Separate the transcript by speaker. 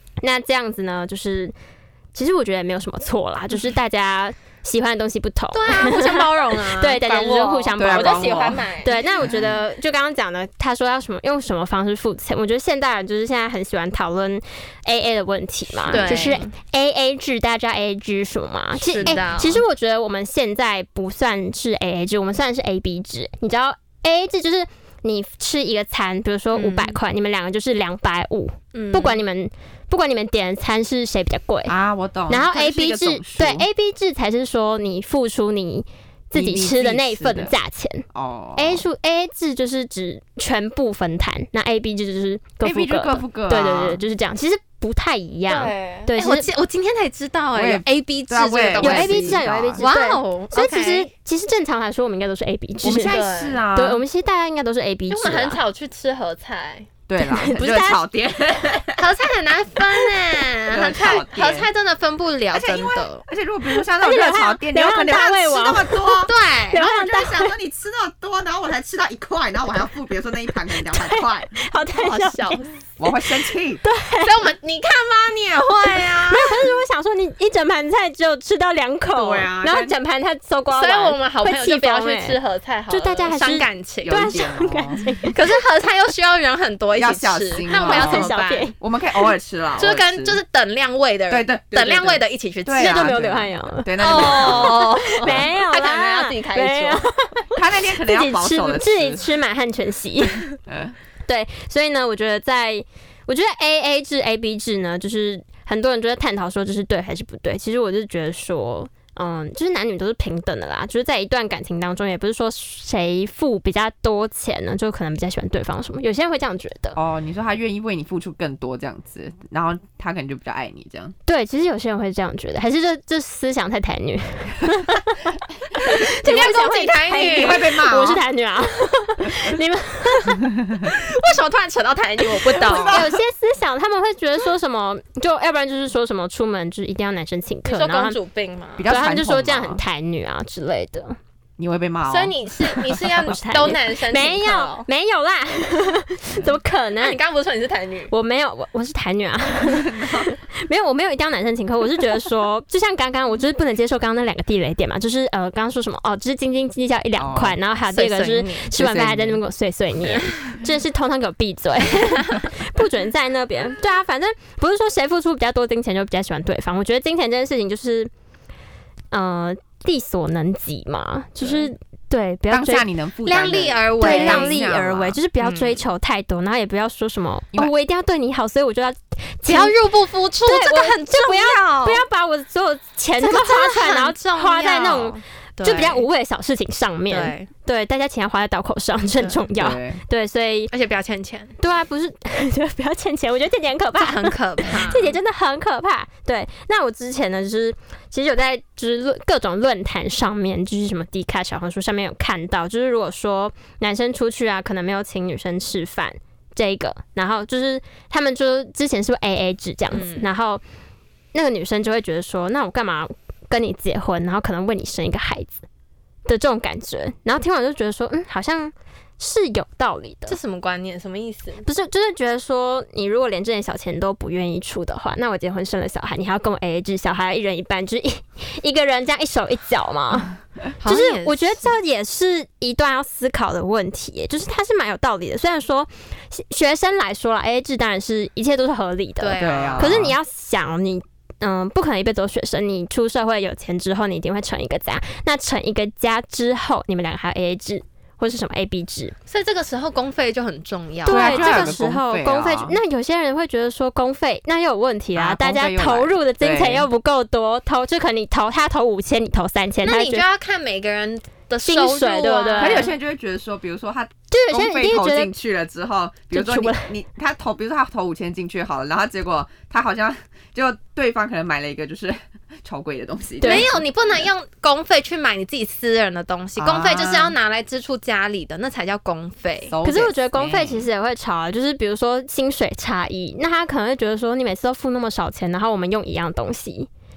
Speaker 1: 那这样子呢，就是其实我觉得也没有什么错啦，就是大家喜欢的东西不同，
Speaker 2: 对啊，互相包容啊，
Speaker 1: 对，大家就是互相
Speaker 3: 对
Speaker 2: 管我，我
Speaker 1: 包容。
Speaker 3: 帮
Speaker 2: 就喜欢买，
Speaker 1: 对，那我觉得就刚刚讲的，他说要什么用什么方式付钱，我觉得现代人就是现在很喜欢讨论 A A 的问题嘛，
Speaker 2: 对，
Speaker 1: 就是 A A 制，大家知道 A A 制是什么吗？其实
Speaker 2: 是、的
Speaker 1: 哎其实我觉得我们现在不算是 A A 制，我们算是 A B 制。你知道 A A 制就是你吃一个餐，比如说五
Speaker 2: 嗯
Speaker 1: 百块，你们两个就是两百五，
Speaker 2: 嗯
Speaker 1: 不管你们不管你们点的餐是谁比较贵，
Speaker 3: 啊，我懂。
Speaker 1: 哎然后
Speaker 3: 它就
Speaker 1: A
Speaker 3: 是一
Speaker 1: B
Speaker 3: 个
Speaker 1: 制
Speaker 3: 总数
Speaker 1: 对 A B 制才是说你付出你自
Speaker 3: 你
Speaker 1: 己
Speaker 3: 你
Speaker 1: 吃
Speaker 3: 自
Speaker 1: 的
Speaker 3: 己
Speaker 1: 那一
Speaker 3: 吃
Speaker 1: 份
Speaker 3: 的
Speaker 1: 价钱。
Speaker 3: 哦
Speaker 1: A 数 A 制就是指全部分摊，那 A B 制就是各
Speaker 3: A
Speaker 1: 付
Speaker 3: B 就
Speaker 1: 各
Speaker 3: 各
Speaker 1: 的。
Speaker 3: 付各啊，
Speaker 1: 对对对，就是这样。其实不太一样，
Speaker 2: 对
Speaker 1: 对
Speaker 2: 哎
Speaker 1: 其实
Speaker 2: 我今我今天才知道
Speaker 3: 我
Speaker 2: 哎，
Speaker 3: 也
Speaker 2: 有 A B 制
Speaker 3: 对啊
Speaker 2: 这
Speaker 3: 我也
Speaker 2: 个
Speaker 1: 有
Speaker 2: 东
Speaker 3: 我也
Speaker 2: 西，
Speaker 1: A
Speaker 3: 是
Speaker 1: B 制啊，有
Speaker 3: 知道
Speaker 1: A
Speaker 3: 啊
Speaker 1: B 制。
Speaker 2: 哇
Speaker 1: 对，
Speaker 2: 哦，
Speaker 1: 所以其
Speaker 2: OK
Speaker 1: 实其实正常来说，我们应该都是 A B 制
Speaker 3: 我。们
Speaker 2: 是
Speaker 3: 现在是啊，
Speaker 1: 对，我们其实大家应该都是 A B
Speaker 2: 因为我
Speaker 1: 制
Speaker 2: 们很
Speaker 1: 啊。
Speaker 2: 少去吃合菜，
Speaker 3: 对 啦，
Speaker 1: 不是
Speaker 3: 热
Speaker 1: 大家
Speaker 3: 炒店，
Speaker 2: 合菜很难分 哎，合菜
Speaker 3: 热炒店
Speaker 2: 合菜真的分不了，
Speaker 3: 而且
Speaker 2: 真
Speaker 3: 因为
Speaker 2: 的。
Speaker 3: 而且如果比如说像那种
Speaker 1: 而且
Speaker 3: 热
Speaker 1: 流
Speaker 3: 炒
Speaker 1: 浪
Speaker 3: 店，你
Speaker 1: 流
Speaker 3: 有
Speaker 1: 浪
Speaker 3: 可能
Speaker 1: 大
Speaker 3: 要
Speaker 1: 胃
Speaker 3: 吃那
Speaker 1: 王
Speaker 3: 么 多。
Speaker 2: 对，
Speaker 3: 然后
Speaker 1: 流浪
Speaker 3: 你就会想说你吃那么多，然后我才吃到一块，然后我还要付，比如说那一盘可能两百 块，
Speaker 1: 好太
Speaker 2: 好
Speaker 1: 笑
Speaker 2: 笑。
Speaker 1: 了。
Speaker 3: 我会生气。
Speaker 2: 所以我们你看吧，你也会啊。
Speaker 1: 但是我想说，你一整盘菜只有吃到两口，
Speaker 3: 对啊
Speaker 1: 然后
Speaker 3: 但
Speaker 1: 整盘他搜 刮
Speaker 2: 所
Speaker 1: 完，
Speaker 2: 以我们好朋友就不要去
Speaker 1: 会气
Speaker 2: 吃
Speaker 1: 疯欸
Speaker 2: 合菜好了，
Speaker 1: 就大家还是
Speaker 2: 伤感情
Speaker 3: 有。
Speaker 1: 对啊
Speaker 3: 一点
Speaker 1: 伤感
Speaker 3: 哦，
Speaker 2: 可是合菜又需要人很多一
Speaker 3: 要
Speaker 2: 起
Speaker 3: 小
Speaker 2: 吃，
Speaker 3: 心
Speaker 2: 那我们
Speaker 3: 哦
Speaker 2: 要怎哦么
Speaker 1: 欸小
Speaker 2: 办？
Speaker 1: 便
Speaker 3: 我们可以偶尔吃啦，
Speaker 2: 就是
Speaker 3: 偶尔吃
Speaker 2: 跟就是等量位的
Speaker 3: 对
Speaker 2: 人，
Speaker 3: 对对
Speaker 2: 等量位
Speaker 3: 的，
Speaker 2: 的一起去吃。
Speaker 3: 对
Speaker 1: 那
Speaker 3: 啊
Speaker 1: 就没有流汗痒了。
Speaker 3: 对，那就
Speaker 2: 哦，
Speaker 1: 没有
Speaker 2: 他
Speaker 1: 啦，
Speaker 2: 可能要自己开一
Speaker 1: 没有
Speaker 2: 桌。
Speaker 3: 他那天可能
Speaker 1: 自己
Speaker 3: 要保守的
Speaker 1: 吃自己吃满汉全席。
Speaker 3: 嗯
Speaker 1: 对，所以呢，我觉得在我觉得 A A 制 A B 制呢，就是很多人就在探讨说这是对还是不对。其实我就觉得说，嗯，就是男女都是平等的啦，就是在一段感情当中，也不是说谁付比较多钱呢，就可能比较喜欢对方什么。有些人会这样觉得，
Speaker 3: 哦，你说他愿意为你付出更多这样子，然后他可能就比较爱你这样。
Speaker 1: 对，其实有些人会这样觉得，还是这这思想太台女，
Speaker 2: 你不要攻击台女，
Speaker 3: 你
Speaker 2: 为
Speaker 3: 会被骂哦，
Speaker 1: 啊我是台女啊，你们。
Speaker 2: 什么突然扯到台女？我不懂。
Speaker 1: 有些思想他们会觉得说什么，就要不然就是说什么出门就是一定要男生请
Speaker 2: 你
Speaker 1: 客，
Speaker 2: 说
Speaker 1: 然后他
Speaker 2: 公
Speaker 1: 们
Speaker 2: 主病吗
Speaker 3: 比？较
Speaker 1: 对他
Speaker 3: 传
Speaker 1: 们
Speaker 3: 统
Speaker 1: 就说这样很
Speaker 3: 嘛
Speaker 1: 台女啊之类的，
Speaker 3: 你会被骂哦。
Speaker 2: 所以你是你是要
Speaker 1: 我是台女
Speaker 2: 都男生请客
Speaker 1: 没有没有啦， 怎么可
Speaker 2: 那
Speaker 1: 能
Speaker 2: 啊你？刚刚不是说你是台女？
Speaker 1: 我没有，我我是台女啊， 没有，我没有一定要男生请客，我是觉得说，就像刚刚，我就是不能接受刚刚那两个地雷点嘛，就是呃，刚刚说什么哦，就是斤斤计较一两块，然后还有第二个就
Speaker 2: 碎碎
Speaker 1: 是
Speaker 2: 念
Speaker 1: 吃完
Speaker 3: 碎碎
Speaker 1: 饭还在那边给我碎碎念，真的是通通给我闭嘴， 不准在那边。对啊，反正不是说谁付出比较多金钱就比较喜欢对方，我觉得金钱这件事情就是，呃，力所能及嘛，就是对，不要
Speaker 3: 当
Speaker 1: 追
Speaker 3: 下你能负担
Speaker 2: 量
Speaker 3: 的，
Speaker 2: 力而为，
Speaker 1: 对，
Speaker 3: 为
Speaker 1: 量
Speaker 3: 一
Speaker 1: 力
Speaker 3: 下
Speaker 1: 而
Speaker 3: 嘛
Speaker 1: 为，就是不要追
Speaker 2: 嗯
Speaker 1: 求太多，然后也不要说什么
Speaker 3: 因为
Speaker 1: 哦，我一定要对你好，所以我就要
Speaker 2: 只要入不敷出，
Speaker 1: 对
Speaker 2: 这个很重要。
Speaker 1: 不要把我所有钱都花出来，然后
Speaker 2: 重
Speaker 1: 花在那种
Speaker 2: 对
Speaker 1: 就比较无谓的小事情上面。
Speaker 2: 对，
Speaker 1: 对，大家钱要花在刀口上，这很
Speaker 2: 对
Speaker 1: 重要。
Speaker 3: 对，啊
Speaker 1: 对，所以
Speaker 2: 而且不要欠钱，
Speaker 1: 对啊，不是 对，不要欠钱，我觉得欠钱很可
Speaker 2: 这
Speaker 1: 怕。
Speaker 2: 很可 怕。
Speaker 1: 这点真的很可怕。对，那我之前呢，就是其实有在就是论各种论坛上面，就是什么迪卡、小红书上面有看到，就是如果说男生出去啊，可能没有请女生吃饭这一个，然后就是他们就之前是 A A 制这样子，
Speaker 2: 嗯
Speaker 1: 然后那个女生就会觉得说，那我干嘛跟你结婚，然后可能为你生一个孩子的这种感觉，然后听完就觉得说，嗯，好像是有道理的
Speaker 2: 这。什么观念？什么意思？
Speaker 1: 不是，就是觉得说，你如果连这点小钱都不愿意出的话，那我结婚生了小孩，你还要跟我 A A 制，小孩要一人一半，就是 一一个人这样一手一脚嘛。
Speaker 2: 好
Speaker 1: 就
Speaker 2: 像
Speaker 1: 是
Speaker 2: 也
Speaker 1: 我觉得这也是一段要思考的问题耶，就是它是蛮有道理的。虽然说学学生来说啦，A A 制当然是一切都是合理的，
Speaker 2: 对
Speaker 3: 对啊
Speaker 1: 可是你要想你。嗯，不可能一辈子都学生。你出社会有钱之后，你一定会成一个家。那成一个家之后，你们两个还有 AA 制或是什么 AB 制？
Speaker 2: 所以这个时候公费就很重要。
Speaker 3: 对啊就要
Speaker 1: 这
Speaker 3: 有
Speaker 1: 个
Speaker 3: 个
Speaker 1: 时候公
Speaker 3: 公
Speaker 1: 费
Speaker 3: 费
Speaker 1: 就
Speaker 3: 啊，
Speaker 1: 那有些人会觉得说公费那又有问题啦、
Speaker 3: 啊
Speaker 1: 大家
Speaker 3: 公费又来
Speaker 1: 投入的金钱
Speaker 3: 对
Speaker 1: 又不够多，投就可能你投他投五千，你投三千，
Speaker 2: 那
Speaker 1: 他
Speaker 2: 你
Speaker 1: 就
Speaker 2: 就
Speaker 1: 觉得
Speaker 2: 要看每个人的收
Speaker 1: 薪
Speaker 2: 入、啊、
Speaker 1: 水对不对
Speaker 3: 可是有些人就会觉得说，比如说他
Speaker 1: 就有些
Speaker 3: 公
Speaker 1: 人
Speaker 3: 费
Speaker 1: 一定
Speaker 3: 投
Speaker 1: 会觉得
Speaker 3: 进去了之后，比如说
Speaker 1: 就出不
Speaker 3: 你你他投，比如说他投五千进去好了，然后结果他好像就对方可能买了一个就是 超贵的东西，
Speaker 1: 对
Speaker 2: 没有，你不能用公费去买你自己私人的东西，
Speaker 3: 啊
Speaker 2: 公费就是要拿来支出家里的，那才叫公费。
Speaker 3: So
Speaker 1: 可是我觉得公费
Speaker 3: disgusting
Speaker 1: 其实也会吵啊，就是比如说薪水差异，那他可能会觉得说你每次都付那么少钱，然后我们用一样东西，